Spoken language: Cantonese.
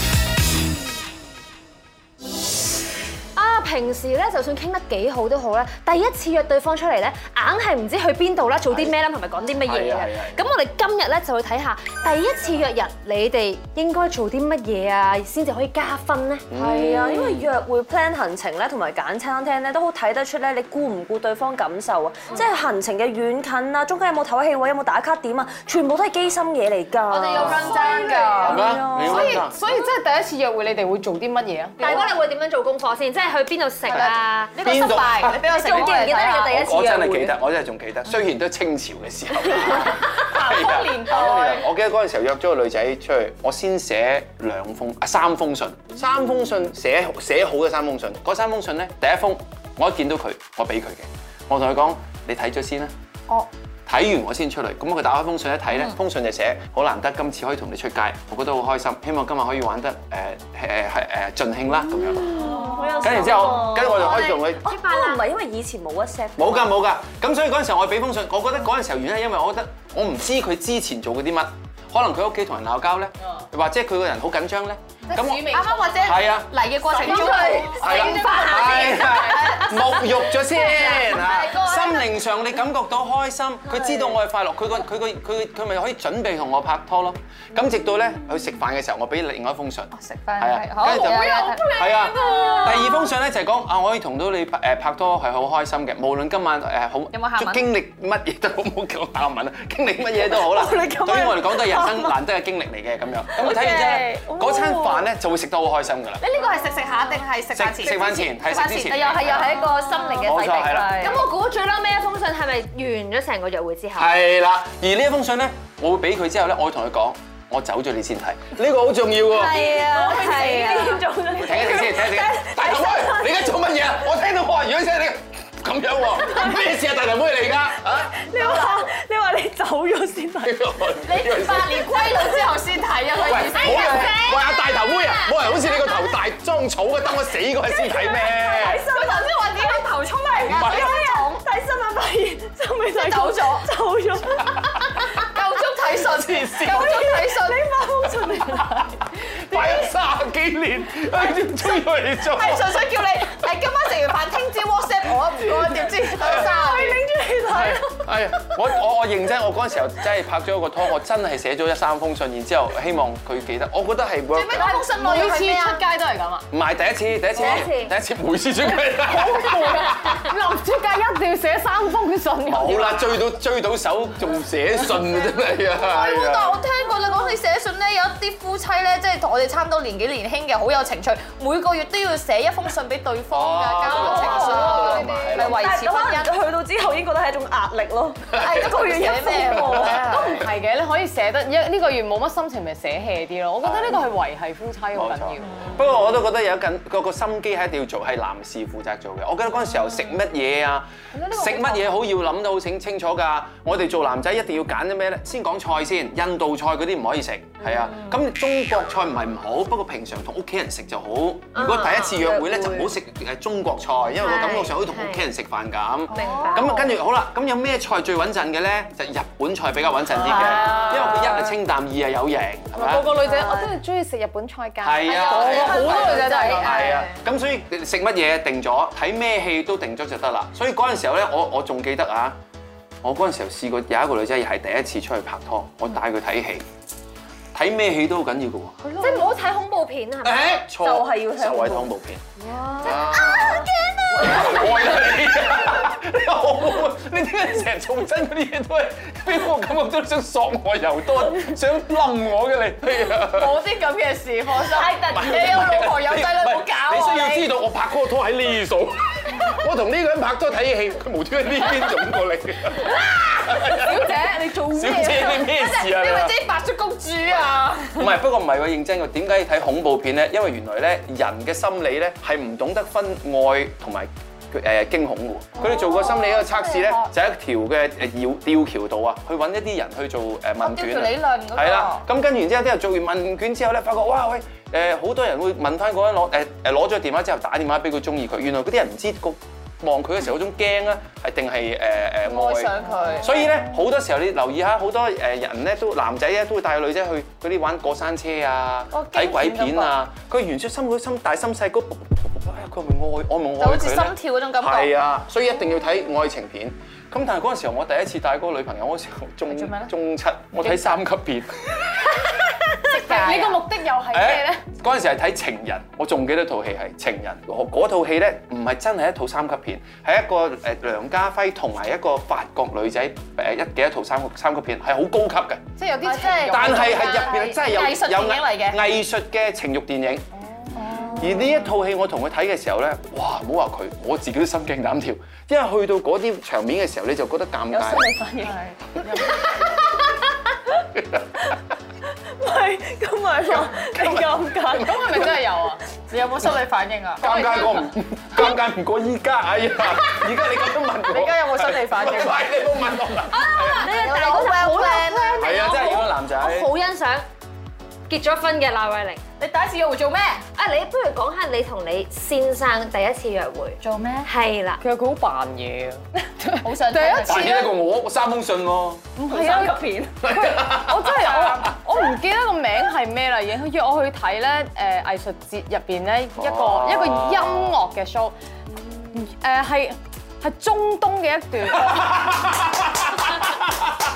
啊，平時咧就算傾得幾好都好啦，第一次約對方出嚟咧，硬係唔知去邊度啦，做啲咩啦，同埋講啲乜嘢係啊係啊啊係啊。咁我哋今日咧就去睇下第一次約人，你哋應該做啲乜嘢啊，先至可以加分咧？係啊，因為約會 plan 行程咧，同埋揀餐廳咧，都好睇得出咧，你顧唔顧對方感受啊？即係行程嘅遠近啊，中間有冇唞氣位，有冇打卡點啊，全部都係機心嘢嚟㗎。我哋有 run down 㗎。係咪啊？你要所以諗下所以即係第一次約會，你哋會做啲乜嘢啊？大哥，你會點樣做功課先？即係去邊度食啊？呢個失敗，你俾我食仲記唔記得你嘅第一次我約真係記會？嗯得，我真係仲記得，雖然都係清朝嘅時 候，係啊咸豐年代我記得嗰陣時候約咗個女仔出去，我先寫兩封啊三封信，三封信寫寫好嘅三封信，嗰三封信咧第一封我一見到佢，我俾佢嘅，我同佢講你睇咗先啦。哦睇完我先出嚟，咁佢打開封信一睇嗯咧，封信就寫好難得今次可以同你出街，我覺得好開心，希望今日可以玩得誒誒係誒盡興啦咁樣。哦跟住之後，跟住我就可以同佢。啊，都唔係因為以前冇 WhatsApp。冇㗎冇㗎，咁所以嗰陣時候我俾封信，我覺得嗰陣時候原因係因為我覺得我唔知佢之前做過啲乜，可能佢屋企同人鬧交咧，哦或者佢個人好緊張咧，咁我啱啱或者係啊，嚟嘅過程中，佢係啊醒翻下先。 係啊沐浴咗先大個啊啦嚇，心靈上你感覺到開心，佢知道我係快樂，佢個佢個佢佢咪可以準備同我拍拖咯。咁直到咧去食飯嘅時候，我俾另外一封信，食係飯啊係好，跟住就有係啊。第二封信咧就係講啊，我可以同到你拍誒拍拖係好開心嘅，無論今晚誒好有冇下文經歷乜嘢都好，冇講下文啊，經歷乜嘢都 好啦。對於我嚟講都係人生難得嘅經歷嚟嘅咁樣。咁我睇完之後咧 Okay，哦嗰餐飯咧就會食得好開心㗎啦。呢個係食食下定係食飯前？食食飯前係食之前又係又係一個心靈嘅洗冇錯係啦滌。咁我估最嬲尾一封信係咪完咗成個約會之後？係啦，而呢一封信咧，我會俾佢之後咧，我會同佢講，我走咗你先睇，呢個好重要喎。係啊，係啊。停一停先，停一停。大頭妹，你而家做乜嘢啊？我聽到我話樣聲，你咁樣喎，咩事啊？大頭妹嚟㗎啊？你話你話你走咗先啊睇，你八年歸老之後先睇啊，喂，佢意啊冇人喂阿大頭妹啊，冇人好似你個頭大裝草嘅嗰陣先睇咩？佢頭先話自己個頭衝嚟唔㗎，係幾重？睇新聞發現周美仔走咗走咗，夠鐘睇信，夠鐘睇信，你冇信擺咗卅幾年，哎你中意佢哋做？係純粹叫你係今晚食完飯，聽朝 WhatsApp 我啊，唔該，點知等三年。係係，我我我認真，我嗰陣時候真係拍咗一個拖，我真係寫咗一三封信，然之後希望佢記得，我覺得係 work 咩嗰封信內容係咩啊？街都係咁啊！唔係第一次，第一次，第一次第一次每次出街。臨出街一定要寫三封信㗎。冇啦，追到追到手仲寫信啊真係啊！係喎，但係我聽過你講起寫信咧，有一啲夫妻咧，即係同我哋差唔多年紀年輕嘅，好有情趣，每個月都要寫一封信俾對方哦㗎，交換情緒啊哦呢啲，咪維但持係可婚能姻。去到之後已經覺得係一種壓力咯。 係一個月一寫封咩啊喎啊都唔係嘅，你可以寫得一呢個月冇乜心情，咪寫 hea 啲咯。我覺得呢個係維係夫妻好緊要。不過我都覺得有緊個個心機係一定要做，係男士負責做嘅。我記得嗰陣時候食乜嘢啊，食乜嘢好要諗得好清清楚㗎。我哋做男仔一定要揀啲咩咧？先講菜先，印度菜嗰啲唔可以食，係啊。嗯咁中國菜唔係唔好，不過平常同屋企人食就好。啊如果第一次約會咧，就唔好食誒中國菜，因為個感覺上好似同屋企人食飯咁。明白。咁啊跟住好啦，咁有咩菜最穩陣嘅咧？就日本菜比較穩陣啲嘅，因為佢一係清淡，二係有型，係咪啊個個女仔啊我真係中意食日本菜㗎。係啊我好多女仔都係咁。係啊，咁所以食乜嘢定咗，睇咩戲都定咗就得啦。所以嗰陣時候咧，我我仲記得啊，我嗰陣時候試過有一個女仔係第一次出去拍拖，我帶佢睇戲，睇咩戲都好緊要嘅喎。即係唔好睇恐怖片啊係咪？誒，錯，就係要睇就係睇恐怖片。哇！啊好驚啊！你啊好啊！你點解成日重真嗰啲嘢都係俾我感覺都想索我又多，想冧我嘅你係啊！冇啲咁嘅事放心。你有老婆有仔女，唔好搞你我需要知道我拍嗰個拖喺呢度，我同呢個人拍拖睇戲，佢無端端呢邊湧過嚟。小姐，你做咩？啊小姐，你咩事你咪啊自？己白雪公主啊！唔係，不過唔係喎，認真嘅。點解要睇恐怖片咧？因為原來咧，人嘅心理咧係唔懂得分愛同埋。誒驚恐嘅喎，佢哋做過心理一個測試哦咧，就係一條嘅誒吊吊橋度啊，去揾一啲人去做誒問吊卷橋啊哦理論嗰個係啦，咁跟完之後，啲人做完問卷之後咧，發覺哇喂，誒、好多人會問翻嗰人攞誒誒攞咗電話之後打電話俾佢中意佢，原來嗰啲人唔知個望佢嘅時候嗰種驚啊，係定係誒誒愛愛上佢所以咧好多時候你留意下，好多誒人咧都男仔咧都會帶女仔去嗰啲玩過山車啊哦，睇驚鬼險感片啊，佢原出心嗰心大心細嗰，哎呀佢係咪愛我咪愛佢就好似呢心跳嗰種感覺係啊，所以一定要睇愛情片。咁但係嗰陣時候，我第一次帶嗰個女朋友嗰時候中做咩咧中七，我睇三級片。你啊個目的又係誒咩咧？啊嗰陣時係睇《情人》，我仲記得套戲係《情人》。我嗰套戲咧唔係真係一套三級片，係一個誒梁家輝同埋一個法國女仔誒一嘅一套三級三級片，係好高級嘅。即係有啊啲即係情慾但係係入邊係真係有藝術電影有嚟嘅哦藝術嘅情慾電影。而呢一套戲我同佢睇嘅時候咧，哇！唔好話佢，我自己都心驚膽跳，因為去到嗰啲場面嘅時候，你就覺得尷尬。係咁咪話你尷尬。咁係咪真係有啊？ 你有冇心理反應啊？尷尬過唔尷尬唔過依家，哎 呀！而家你咁樣問我，你而家有冇心理 反應唔係你冇問我問。你嘅大嗰陣好 plan 啊係啊，真係有個男仔。好欣賞結咗婚嘅賴慧玲。你第一次約會做咩？啊，你不如講下你同你先生第一次約會。做咩？係啦，其實佢好扮嘢啊！好想啊第一但次係呢咧個，我三封信喎，唔係啊！級片，我真係我我唔記得個名係咩啦，已經佢約我去睇咧誒藝術節入邊咧一哦個一個音樂嘅 show，誒係係中東嘅一隊，